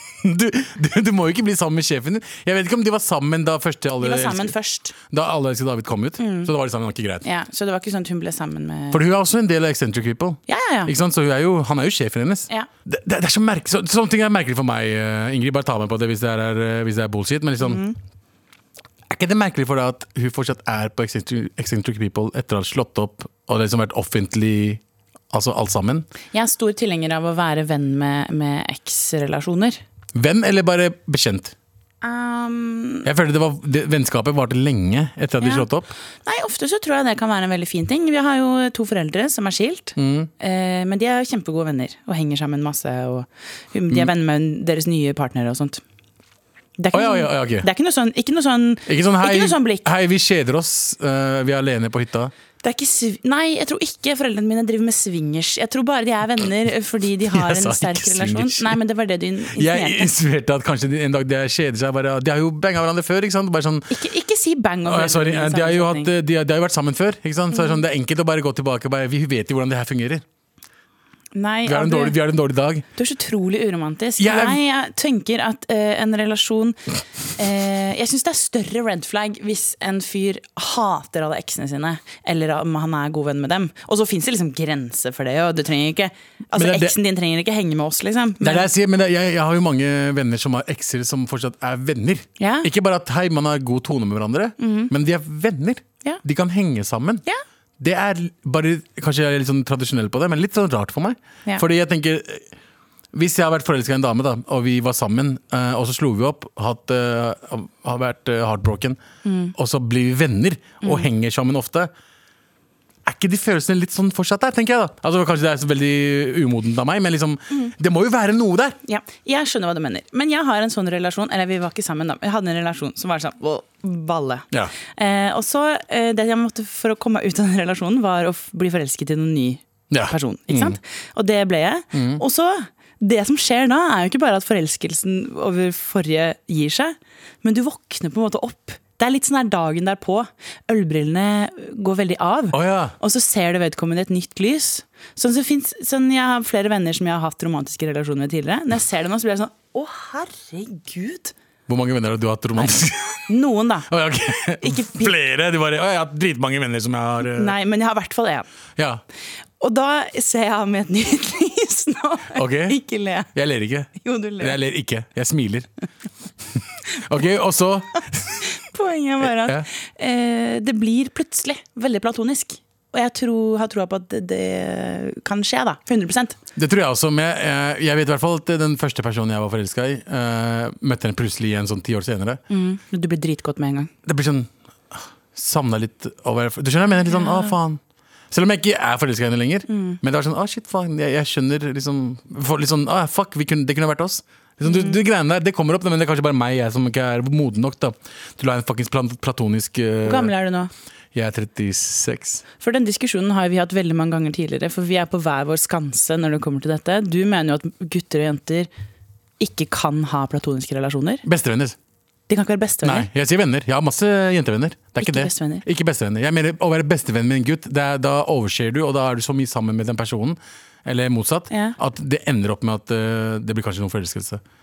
Du, du, du må jo ikke bli sammen med sjefen din. Jeg vet ikke om de var sammen da første alle de var sammen elsker, først, Da alle elsker David kom ut. Så da var de sammen. Det var ikke greit. ja, så det var ikke sånn at hun ble sammen med For hun er også en del av Eccentric People. Ja, ja, ja. Ikke sant? Så hun er jo, han er jo sjefen hennes. Ja. Det, det, det er så merkelig så, Sånne ting er merkelig for meg, eh, Ingrid. Bare ta meg på det hvis det er, eh, hvis det er bullshit. Men liksom Mm. Er ikke det merkelig for deg at hun fortsatt er på Eccentric, Eccentric People etter å ha slått opp og liksom vært offentlig Altså alt sammen? Jeg er stor tilhenger av å være venn med, med eks-relasjoner. Venn eller bare bekjent? Um, Jeg føler det var, det, Vennskapet varte lenge etter at de Ja. slått opp. nei, ofte så tror jeg det kan være en veldig fin ting. Vi har jo to foreldre som er skilt, Mm. eh, men de er kjempegode venner og henger sammen masse. Og hun- de er venner med deres nye partnere og sånt. Det er Mm. Å, ikke, ja, noe- ja, ja, ok. det er ikke noe sånn, ikke noe sånn, Ikke sånn hei, noe sånn blikk. hei vi kjeder oss, eh, vi er alene på hytta. Det er ikke sv nei, jeg tror ikke foreldrene mine driver med swingers. Jeg tror bare de er venner fordi de har Jeg sa en sterk ikke relasjon. swingers. Nei, men det var det du in- Jeg insinuerte. insinuerte at kanskje de- en dag de kjeder seg. Bare, de har jo banga hverandre før. ikke sant? Bare sånn, Ikke, ikke si sånn bang om «Å, foreldrene sorry, eh, dine i de har, jo samme hatt, setning. de, har- de har jo vært sammen før. ikke sant? Så Mm. det er sånn, det er enkelt å bare gå tilbake. og Bare, vi vet jo hvordan det her fungerer. Nei, Vi har en Abu. dårlig, vi har en dårlig dag. Du er så utrolig uromantisk. Jeg er- Jeg, jeg tenker at eh, en relasjon eh, Jeg syns det er større red flag hvis en fyr hater alle eksene sine, eller om han er god venn med dem. Og så fins det liksom grenser for det. Og du trenger ikke, altså, Men det- det- eksen din trenger ikke henge med oss, liksom. Det er det jeg sier, men det, jeg, jeg har jo mange venner som har ekser som fortsatt er venner. Ja. Mhm. Ikke bare at hei, man har god tone med hverandre, men de er venner. Ja. De kan henge sammen. Ja. Det er bare, Kanskje jeg er litt sånn tradisjonell på det, men litt sånn rart for meg. Ja. Fordi jeg tenker eh, Hvis jeg har vært forelska i en dame, da, og vi var sammen, eh, og så slo vi opp, hatt, eh, har vært eh, heartbroken, Mm. og så blir vi venner og henger sammen ofte er ikke de følelsene litt sånn fortsatt der, tenker jeg da? Altså, kanskje det er så veldig umodent av meg, men liksom, Mm. det må jo være noe der. Ja, jeg skjønner hva du mener. Men jeg har en sånn relasjon, eller vi var ikke sammen da, men jeg hadde en relasjon som var sånn «Åh, balle. Ja. Eh, og så eh, det jeg måtte for å komme meg ut av den relasjonen, var å f bli forelsket i noen ny Ja. Mm. person. Ikke sant? Og det ble jeg. Og så det som skjer da, er jo ikke bare at forelskelsen over forrige gir seg, men du våkner på en måte opp. Det er litt sånn her dagen derpå. Ølbrillene går veldig av. Å ja. Og så ser du vedkommende i et nytt lys. Sånn, så finnes, sånn Jeg har flere venner som jeg har hatt romantiske relasjoner med tidligere. Når jeg ser dem nå, så blir jeg sånn Å, herregud! Hvor mange venner har du hatt romantisk? Noen, da. Å ja, ok. Ikke pi- Flere? Du bare, å, jeg har hatt dritmange venner som jeg har eh, Nei, men jeg har i hvert fall én. Ja. Og da ser jeg ham i et nytt lys nå. Ok. Ikke le. Jeg ler ikke. Jo, du ler. Jeg ler ikke. Jeg smiler. ok, og så Poenget var at Ja. eh, det blir plutselig veldig platonisk. Og jeg tror, har troa på at det, det kan skje, da. 100 Det tror jeg også. Men jeg, eh, jeg vet i hvert fall at den første personen jeg var forelska i, eh, møtte henne plutselig igjen sånn ti år senere. Mm. Du blir dritgodt med en gang. Det blir sånn Savna litt over Du skjønner, jeg mener litt sånn, å faen Selv om jeg ikke er forelska i henne lenger Mm. Men det var sånn, å shit, faen, jeg, jeg skjønner liksom for, Litt sånn, å fuck, vi kunne, det kunne vært oss liksom, Mm. du, du greiene der, det kommer opp Men det er kanskje bare meg, jeg som ikke er moden nok da Til å ha en fucking plan- platonisk eh, Hvor gammel er du nå? Jeg er 36 For den diskusjonen har vi hatt veldig mange ganger tidligere, for vi er på hver vår skanse når det kommer til dette. Du mener jo at gutter og jenter ikke kan ha platoniske relasjoner. Bestevenner De kan ikke være Nei, bestevenner. jeg sier venner. Jeg har masse jentevenner. Det er ikke, Ikke det. bestevenner. Ikke bestevenner. Jeg mener å være bestevenn med en gutt, det er, da overser du, og da er du så mye sammen med den personen, eller motsatt, Ja. at det ender opp med at eh, det blir kanskje noen forelskelse.